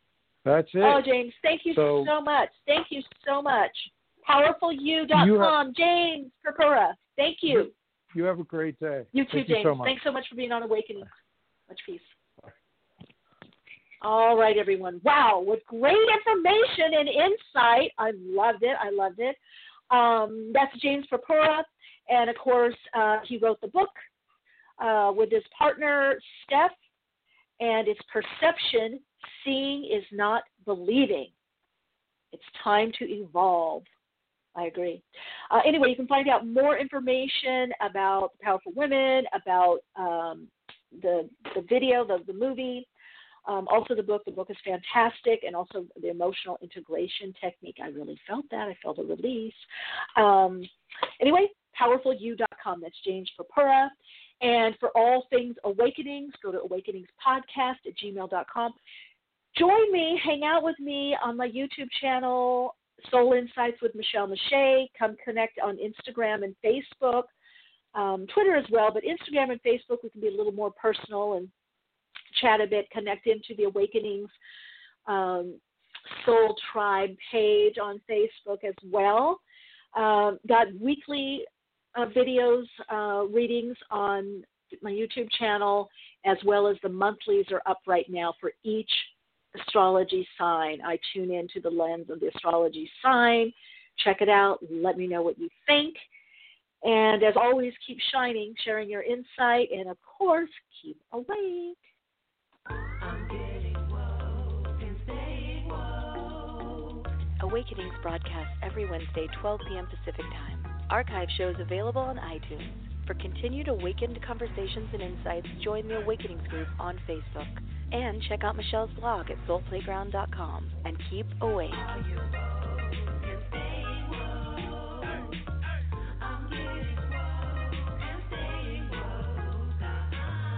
That's it. Oh, James, thank you So- so much. Thank you so much. Powerfulu.com. James Purpura, thank you. You have a great day. You too, Thank James. You so. Thanks so much for being on Awakening. Much peace. All right, everyone. Wow, what great information and insight. I loved it. I loved it. Um, that's James Purpura. And of course, uh, he wrote the book uh, with his partner, Steph, and it's Perception Seeing is Not Believing. It's time to evolve. I agree. Uh, anyway, you can find out more information about Powerful Women, about um, the the video, the the movie, um, also the book. The book is fantastic, and also the emotional integration technique. I really felt that. I felt a release. Um, anyway, powerfulu.com. That's James Purpura. And for all things awakenings, go to awakeningspodcast at gmail.com. Join me, hang out with me on my YouTube channel, Soul Insights with Michele Meiche. Come connect on Instagram and Facebook, um, Twitter as well, but Instagram and Facebook we can be a little more personal and chat a bit, connect into the Awakenings um, Soul Tribe page on Facebook as well. Um, got weekly uh, videos, uh, readings on my YouTube channel, as well as the monthlies are up right now for each astrology sign. I tune into the lens of the astrology sign. Check it out. Let me know what you think. And as always, keep shining, sharing your insight, and of course, keep awake. Awakenings broadcasts every Wednesday, 12 p.m. Pacific Time. Archive shows available on iTunes. For continued awakened conversations and insights, join the Awakenings group on Facebook. And check out Michele's blog at soulplayground.com. And keep awake.